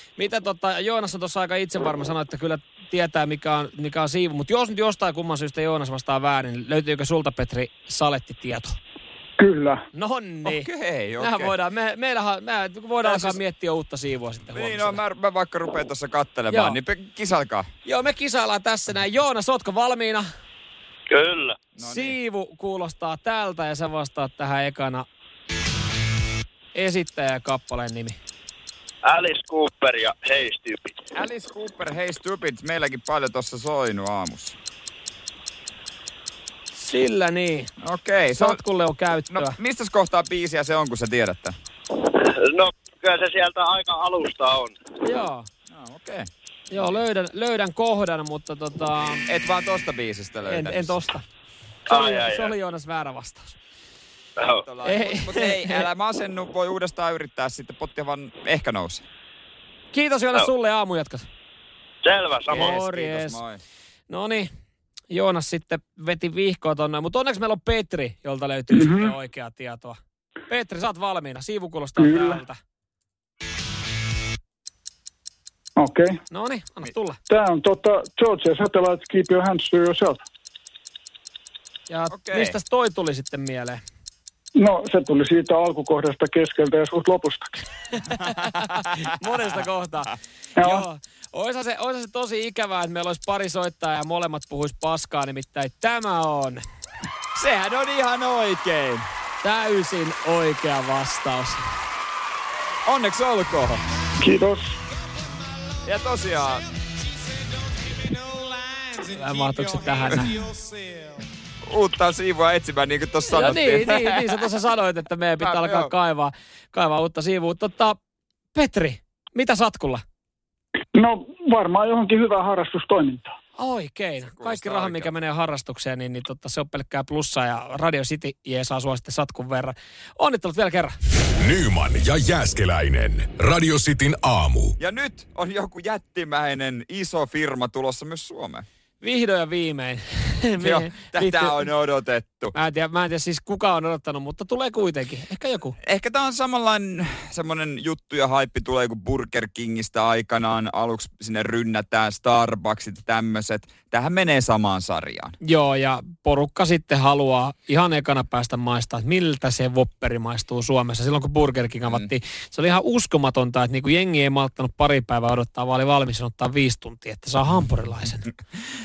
Mitä tota, Joonas on tuossa aika itse varma sanoi, että kyllä tietää mikä on, mikä on siivu, mutta jos nyt jostain kumman syystä Joonas vastaa väärin, niin löytyykö sulta Petri salettitieto? Kyllä. No niin. Okei, Mehän okei. voidaan, me, meillähän, me, voidaan Tää alkaa siis- miettiä uutta siivua sitten Niin, huomisena. no mä, mä vaikka rupean tuossa kattelemaan, Joo. niin pe- kisalkaa. Joo, me kisaillaan tässä näin. Joonas, ootko valmiina? Kyllä. No niin. Siivu kuulostaa tältä ja sä vastaat tähän ekana esittäjä ja kappaleen nimi. Alice Cooper ja Hey Stupid. Alice Cooper, Hey Stupid, meilläkin paljon tuossa soinut aamussa. Sillä niin. Okei, se on... Satkulle on käyttöä. No, mistä kohtaa biisiä se on, kun sä tiedät tämän? No, kyllä se sieltä aika alusta on. Joo. No, okei. Joo, löydän, löydän kohdan, mutta tota... Et vaan tosta biisistä En, löytänyt. en tosta. Se Ai, oli, ai, se ai. oli Joonas väärä vastaus. No, Ei. Mut, mut ei, älä masennu, voi uudestaan yrittää sitten, pottia vaan ehkä nousee. Kiitos Joonas Joo. sulle ja aamujatkot. selvä, sama. Yes. Morjes. Kiitos, moi. No niin, Joonas sitten veti vihkoa tonne, mutta onneksi meillä on Petri, jolta löytyy Mhm. mm-hmm. sitten oikeaa tietoa. Petri, sä oot valmiina. Siivu kuulostaa Kyllä. täältä. Okei. Okay. No niin, anna tulla. Tämä on tota, Georgia Satellite Keep Your Hands to Yourself. Ja okay. Okei. mistäs toi tuli sitten mieleen? No, se tuli siitä alkukohdasta keskeltä ja suht lopustakin. Monesta kohtaa. Joo. Joo. Oisa se, oisa se tosi ikävää, että meillä olisi pari soittajaa ja molemmat puhuis paskaa, nimittäin tämä on Sehän on ihan oikein. täysin oikea vastaus. Onneksi olkoon. Kiitos. Ja tosiaan, Hyvä mahtuuko se tähän näin? uutta siivua etsimään, niin kuin tuossa No sanottiin. niin, niin, niin, sä tuossa sanoit, että meidän pitää Mä- alkaa joo. kaivaa, kaivaa uutta sivua. Totta, Petri, mitä satkulla? No, varmaan johonkin hyvää harrastustoimintaa. Oikein. Kaikki kuulostaa raha, oikealta. mikä menee harrastukseen, niin, niin totta, se on pelkkää plussaa ja Radio City jeesaa sua sitten satkun verran. Onnittelut vielä kerran. Nyman ja Jääskeläinen. Radio Cityn aamu. Ja nyt on joku jättimäinen iso firma tulossa myös Suomeen. Vihdoin ja viimein. Joo, Me- tätä on odotettu. vittu. Mä en, tiedä, mä en tiedä siis kuka on odottanut, mutta tulee kuitenkin. Ehkä joku. Ehkä tämä on samanlainen semmoinen juttu ja haippi tulee kuin Burger Kingistä aikanaan. Aluksi sinne rynnätään Starbucksit ja tämmöiset. Tähän menee samaan sarjaan. Joo, ja porukka sitten haluaa ihan ekana päästä maistaa, että miltä se vopperi maistuu Suomessa. Silloin kun Burger King Mm. avattiin, se oli ihan uskomatonta, että niinku jengi ei malttanut pari päivää odottaa, vaan oli valmis ottaa viisi tuntia, että saa hampurilaisen. Mm.